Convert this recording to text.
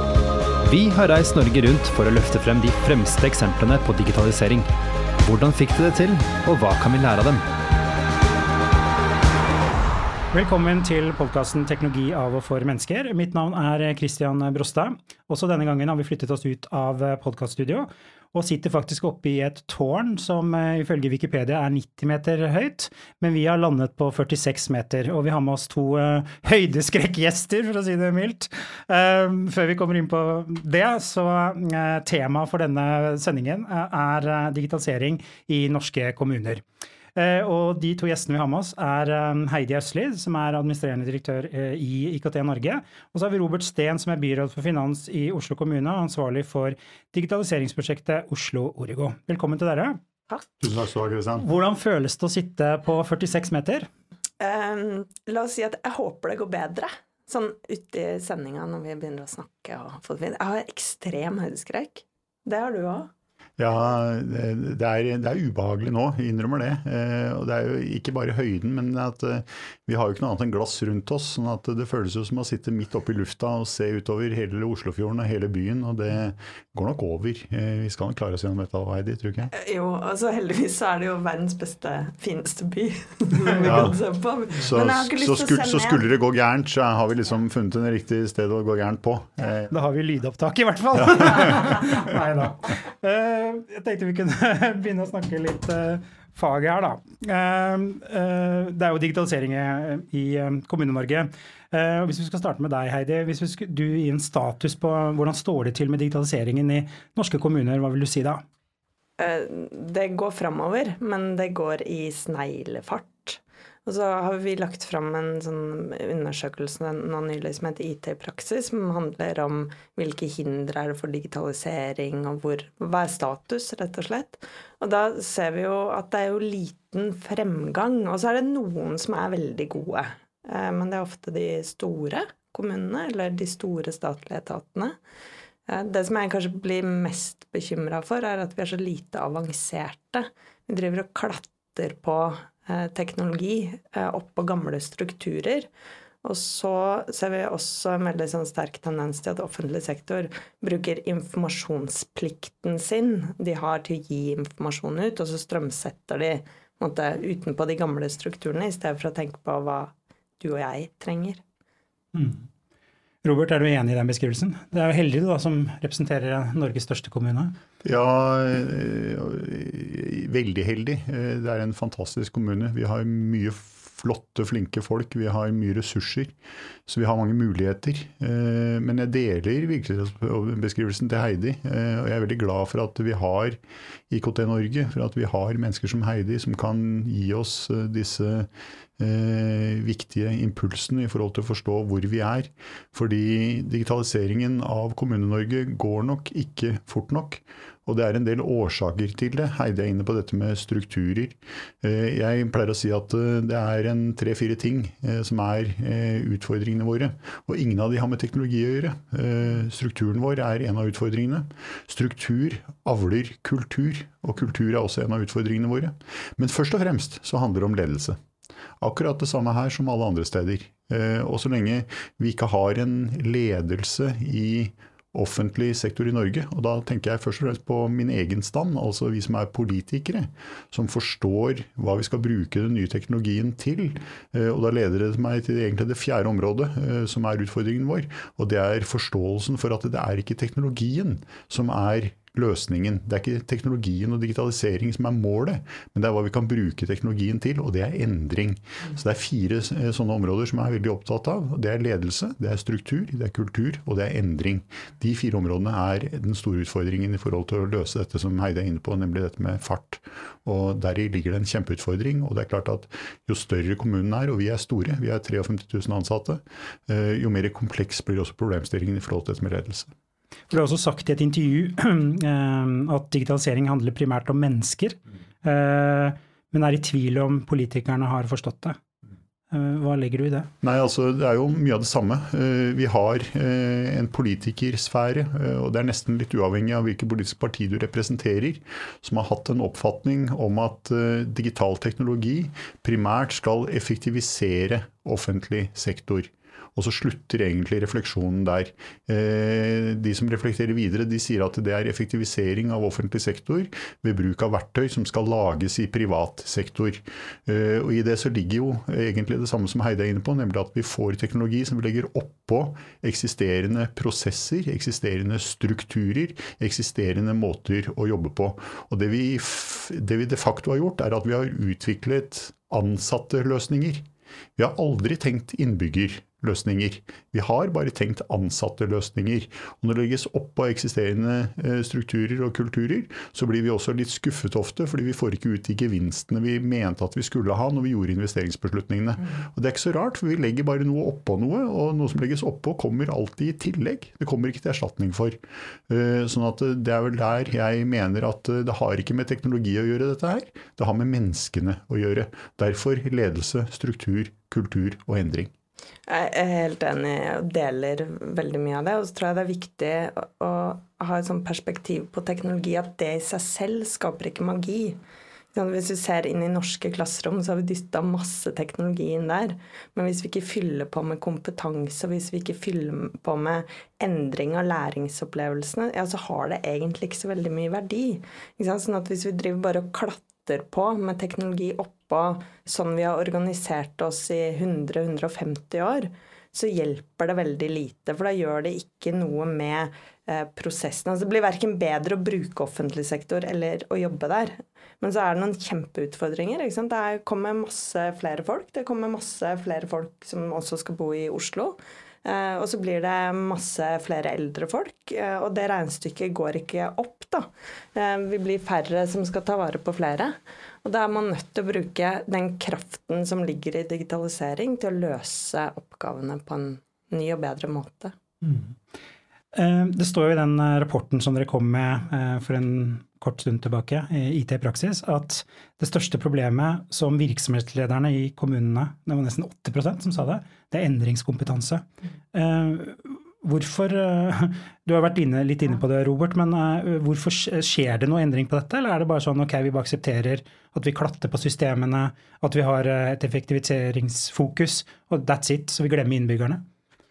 Vi har reist Norge rundt for å løfte frem de fremste eksemplene på digitalisering. Hvordan fikk de det til, og hva kan vi lære av dem? Velkommen til podkasten 'Teknologi av og for mennesker'. Mitt navn er Christian Brostad. Også denne gangen har vi flyttet oss ut av podkaststudio og sitter faktisk oppe i et tårn som uh, ifølge Wikipedia er 90 meter høyt, men vi har landet på 46 meter. Og vi har med oss to uh, høydeskrekkgjester, for å si det mildt. Uh, før vi kommer inn på det, så temaet for denne sendingen er digitalisering i norske kommuner. Eh, og de to gjestene vi har med oss, er eh, Heidi Østli, som er administrerende direktør eh, i IKT Norge. Og så har vi Robert Steen, som er byråd for finans i Oslo kommune, og ansvarlig for digitaliseringsprosjektet Oslo Origo. Velkommen til dere. Takk. Tusen takk skal du ha, Kristian. Hvordan føles det å sitte på 46 meter? Um, la oss si at jeg håper det går bedre. Sånn uti sendinga når vi begynner å snakke og få det fint. Jeg har ekstrem høydeskrekk. Det har du òg. Ja, det er, det er, ubehagelig nå, innrømmer det. Eh, og det er jo ikke bare høyden, men at eh, vi har jo ikke noe annet enn glass rundt oss. sånn at det føles jo som å sitte midt oppe i lufta og se utover hele Oslofjorden og hele byen. Og det går nok over. Eh, vi skal nok klare oss gjennom dette, Heidi, tror ikke jeg. Jo, altså heldigvis så er det jo verdens beste, fineste by. vi ja. se på. Så, så, skulle, så, skulle det gå gærent, så har vi liksom funnet en riktig sted å gå gærent på. Da har vi lydopptak, i hvert fall. Nei da. Eh, jeg tenkte vi kunne begynne å snakke litt eh, fag her, da. Eh, det er jo digitalisering i Kommune-Norge. Hvis vi skal starte med deg, Heidi. Hvis du gir en status på hvordan står det til med digitaliseringen i norske kommuner, hva vil du si da? Det går framover, men det går i sneglefart. Og så har vi lagt fram en sånn undersøkelse nå nylig som heter IT i praksis, som handler om hvilke hindre er det for digitalisering, og hvor, hva er status, rett og slett. Og da ser vi jo at det er jo liten fremgang. Og så er det noen som er veldig gode. Eh, men det er ofte de store kommunene, eller de store statlige etatene. Eh, det som jeg kanskje blir mest bekymra for, er at vi er så lite avanserte. Vi driver og klatter på teknologi eh, oppå gamle strukturer. Og så ser vi også en veldig sånn sterk tendens til at offentlig sektor bruker informasjonsplikten sin de har til å gi informasjon ut, og så strømsetter de måte, utenpå de gamle strukturene i stedet for å tenke på hva du og jeg trenger. Mm. Robert, er du enig i den beskrivelsen? Det er jo heldig du da, som representerer Norges største kommune. Ja, eh, veldig heldig. Eh, det er en fantastisk kommune. Vi har mye flotte, flinke folk. Vi har mye ressurser, så vi har mange muligheter. Eh, men jeg deler virkelighetsbeskrivelsen til Heidi. Og jeg er veldig glad for at vi har IKT Norge, for at vi har mennesker som Heidi som kan gi oss disse eh, viktige impulsen i forhold til å forstå hvor vi er. Fordi digitaliseringen av Kommune-Norge går nok ikke fort nok. Og det er en del årsaker til det. Heidi er inne på dette med strukturer. Eh, jeg pleier å si at eh, det er en tre-fire ting eh, som er utfordringene våre. Og ingen av de har med teknologi å gjøre. Strukturen vår er en av utfordringene. Struktur avler kultur, og kultur er også en av utfordringene våre. Men først og fremst så handler det om ledelse. Akkurat det samme her som alle andre steder. Eh, og så lenge vi ikke har en ledelse i offentlig sektor i Norge, og da tenker jeg først og fremst på min egen stand, altså vi som er politikere, som forstår hva vi skal bruke den nye teknologien til. Eh, og da leder det meg til egentlig det fjerde området, eh, som er utfordringen vår. Og det er forståelsen for at det er ikke teknologien som er løsningen. Det er ikke teknologien og digitalisering som er målet, men det er hva vi kan bruke teknologien til, og det er endring. Så det er fire eh, sånne områder som jeg er veldig opptatt av. Det er ledelse, det er struktur, det er kultur og det er endring. De fire områdene er den store utfordringen i forhold til å løse dette som Heide er inne på, nemlig dette med fart. Og Deri ligger det en kjempeutfordring. og det er klart at Jo større kommunen er, og vi er store, vi er 53 000 ansatte, eh, jo mer kompleks blir også problemstillingen i forhold til dette med ledelse. Du har også sagt i et intervju eh, at digitalisering handler primært om mennesker, eh, men er i tvil om politikerne har forstått det. Hva legger du i det? Nei, altså Det er jo mye av det samme. Vi har en politikersfære, og det er nesten litt uavhengig av hvilket politisk parti du representerer, som har hatt en oppfatning om at digital teknologi primært skal effektivisere offentlig sektor. Og så slutter egentlig refleksjonen der. Eh, de som reflekterer videre, de sier at det er effektivisering av offentlig sektor ved bruk av verktøy som skal lages i privat sektor. Eh, og I det så ligger jo egentlig det samme som Heide er inne på, nemlig at vi får teknologi som vi legger oppå eksisterende prosesser, eksisterende strukturer, eksisterende måter å jobbe på. Og det vi, det vi de facto har gjort, er at vi har utviklet ansatte løsninger. Vi har aldri tenkt innbygger løsninger. Vi har bare tenkt ansatte løsninger. Og når det legges oppå eksisterende eh, strukturer og kulturer, så blir vi også litt skuffet ofte, fordi vi får ikke ut de gevinstene vi mente at vi skulle ha når vi gjorde investeringsbeslutningene. Og Det er ikke så rart, for vi legger bare noe oppå noe, og noe som legges oppå kommer alltid i tillegg. Det kommer ikke til erstatning for. Eh, sånn at det er vel der jeg mener at eh, det har ikke med teknologi å gjøre dette her, det har med menneskene å gjøre. Derfor ledelse, struktur, kultur og endring. Jeg er helt enig og deler veldig mye av det. Og så tror jeg det er viktig å ha et sånt perspektiv på teknologi at det i seg selv skaper ikke magi. Hvis vi ser inn i norske klasserom, så har vi dytta masse teknologi inn der. Men hvis vi ikke fyller på med kompetanse, og hvis vi ikke fyller på med endring av læringsopplevelsene, ja, så har det egentlig ikke så veldig mye verdi. Sånn at hvis vi driver bare og klatrer på med teknologi oppå, sånn vi har organisert oss i 100-150 år, så hjelper det veldig lite. For da gjør det ikke noe med eh, prosessen. Altså, det blir verken bedre å bruke offentlig sektor eller å jobbe der. Men så er det noen kjempeutfordringer. Det kommer masse flere folk. Det kommer masse flere folk som også skal bo i Oslo. Eh, og så blir det masse flere eldre folk, eh, og det regnestykket går ikke opp, da. Eh, vi blir færre som skal ta vare på flere. Og da er man nødt til å bruke den kraften som ligger i digitalisering, til å løse oppgavene på en ny og bedre måte. Mm. Eh, det står jo i den eh, rapporten som dere kom med eh, for en kort stund tilbake, IT praksis, at det største problemet som virksomhetslederne i kommunene, det var nesten 80% som sa det, det er endringskompetanse. Hvorfor Du har vært inne, litt inne på det, Robert, men hvorfor skjer det noe endring på dette? Eller er det bare sånn ok, vi bare aksepterer at vi klatter på systemene, at vi har et effektiviseringsfokus, og that's it, så vi glemmer innbyggerne?